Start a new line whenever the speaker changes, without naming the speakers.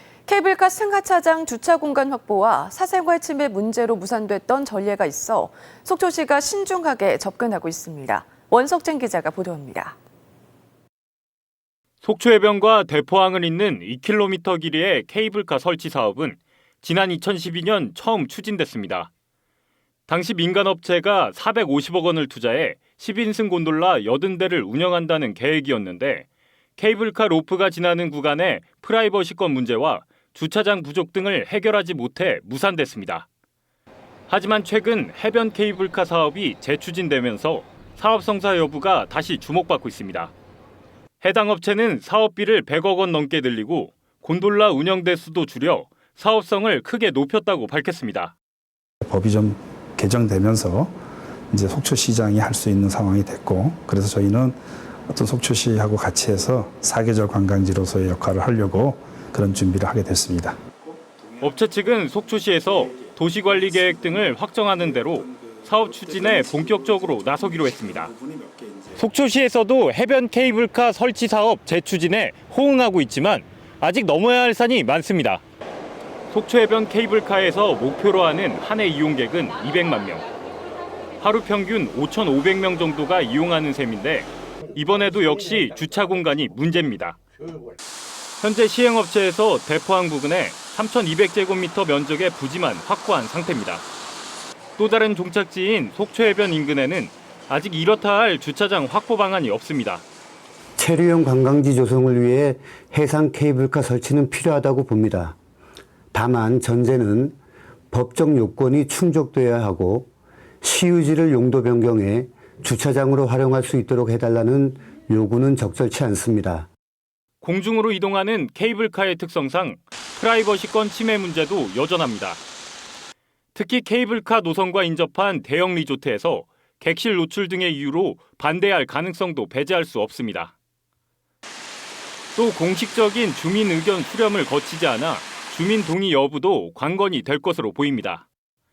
케이블카 승하차장 주차 공간 확보와 사생활 침해 문제로 무산됐던 전례가 있어 속초시가 신중하게 접근하고 있습니다. 원석진 기자가 보도합니다.
속초해변과 대포항을 잇는 2km 길이의 케이블카 설치 사업은 지난 2012년 처음 추진됐습니다. 당시 민간업체가 450억 원을 투자해 10인승 곤돌라 80대를 운영한다는 계획이었는데 케이블카 로프가 지나는 구간의 프라이버시권 문제와 주차장 부족 등을 해결하지 못해 무산됐습니다. 하지만 최근 해변 케이블카 사업이 재추진되면서 사업 성사 여부가 다시 주목받고 있습니다. 해당 업체는 사업비를 100억 원 넘게 늘리고 곤돌라 운영 대수도 줄여 사업성을 크게 높였다고 밝혔습니다.
법이 좀 개정되면서 이제 속초시장이 할 수 있는 상황이 됐고 그래서 저희는 어떤 속초시하고 같이 해서 사계절 관광지로서의 역할을 하려고 그런 준비를 하게 됐습니다.
업체 측은 속초시에서 도시관리 계획 등을 확정하는 대로 사업 추진에 본격적으로 나서기로 했습니다. 속초시에서도 해변 케이블카 설치 사업 재추진에 호응하고 있지만 아직 넘어야 할 산이 많습니다. 속초해변 케이블카에서 목표로 하는 한 해 이용객은 200만 명. 하루 평균 5,500명 정도가 이용하는 셈인데 이번에도 역시 주차 공간이 문제입니다. 현재 시행업체에서 대포항 부근에 3,200제곱미터 면적의 부지만 확보한 상태입니다. 또 다른 종착지인 속초해변 인근에는 아직 이렇다 할 주차장 확보 방안이 없습니다.
체류용 관광지 조성을 위해 해상 케이블카 설치는 필요하다고 봅니다. 다만 전제는 법적 요건이 충족돼야 하고 시유지를 용도 변경해 주차장으로 활용할 수 있도록 해달라는 요구는 적절치 않습니다.
공중으로 이동하는 케이블카의 특성상 프라이버시권 침해 문제도 여전합니다. 특히 케이블카 노선과 인접한 대형 리조트에서 객실 노출 등의 이유로 반대할 가능성도 배제할 수 없습니다. 또 공식적인 주민 의견 수렴을 거치지 않아 주민 동의 여부도 관건이 될 것으로 보입니다.